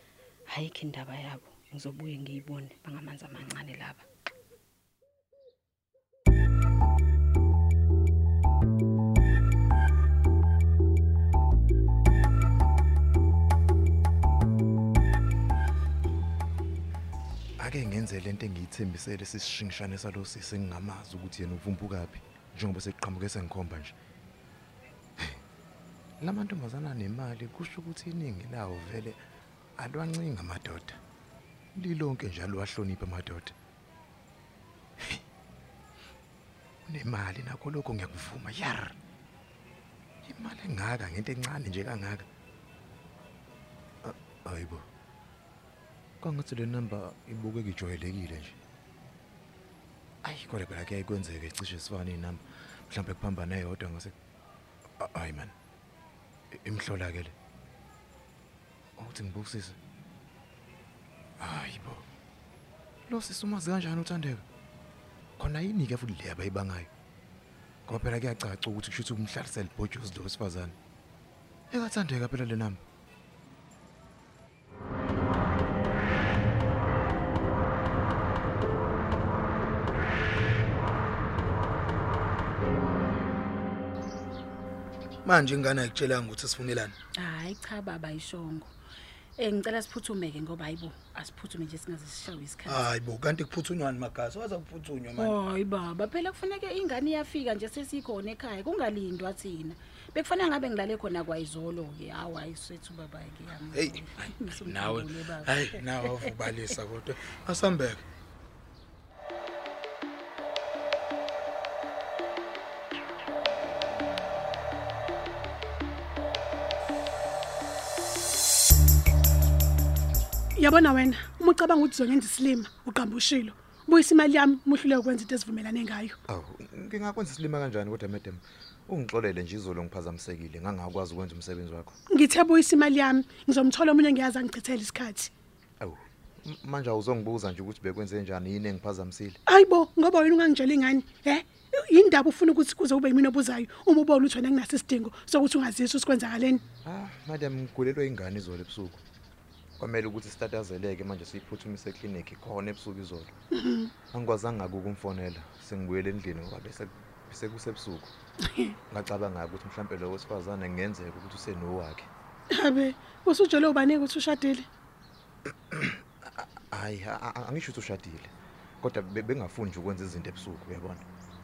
Hayikho indaba yabo ngizobuye ngiyibone bangamanzi amancane laba. Ake ngenze lento engiyithembisele sisishingishane salosisi engingamazi ukuthi yena uvumpukaphi njengoba sekuqhamuke sengikhomba nje. Lamantombazana nemali kusho ukuthi iningi lawo vele alwancinga amadoda lilonke njalo wahlonipha amadoda. Nemali nakho lokho ngiyakuvuma yar! Imali engaka ngento encane nje kangaka. A- hayibo kangathi le number ibukeka ijwayelekile nje. Ayi kodwa phela kuyaye kwenzeke cishe sifane inamba mhlawumbe kuphambana eyodwa ngase A- hayi man. Imhlola ke le. Ukuthi ngibukisise? Hayi bo. Lo sisumazi kanjani uthandeka? Khona yini ke futhi le abayibangayo? Ngoba phela kuyacaca ukuthi kusho ukuthi umhlalisela ibhojozi lo wesifazane. Ekathandeka phela le namba manje ingane ayikutshelanga ukuthi sifunelani? Hayi cha baba ishongo Eh ngicela siphuthumeke ngoba hayibo asiphuthume nje singaze sishawe isikhathi. Hayi bo kanti kuphuthunywana magasi waza kuphuthunyo manje. Hayi baba phela kufanele ingane iyafika nje sesikhona ekhaya kungalindwa thina. Bekufanele ngabe ngilale khona kwayizolo ke hawa ayisethu baba ke yami hey nawe hayi nawe avubalisa kodwa asambeke. Yabona wena, uma ucabanga ukuthi uzongenza isilima, uqamba ushilo. Buyisa imali yami, muhlule ukwenza into esivumelane ngayo. awu ngingakwenza isilima kanjani kodwa madam ungixolele nje izolo ngiphazamisekile ngangakwazi ukwenza umsebenzi wakho Ngithe buyisa imali yami, ngizomthola omunye ngiyazi angichithele isikhathi. awu m- manje awuzongibuza nje ukuthi bekwenze njani yini engiphazamisile Hayibo, ngoba wena ungangitshela ingane, he? Yindaba ufuna ukuthi kuze ube yimina obuzayo uma ubona ukuthi wena kunasi isidingo sokuthi ungazisi usikwenzakaleni. ah madam ngigulelwe ingane izolo ebusuku kwamele ukuthi sitatazeleke manje siyiphuthumise eklinikhi khona ebusuku izolo. Angikwazanga ukumfonela sengibuyele endlini ngoba bese bese kusebusuku ngacabanga ukuthi mhlambe lo wesifazane ngenzeka ukuthi usenowakhe. Habe, usujele ubani ukuthi ushadile? hayi a- a- angisho ukuthi ushadile kodwa be- bengafuni nje ukwenza izinto ebusuku uyabona?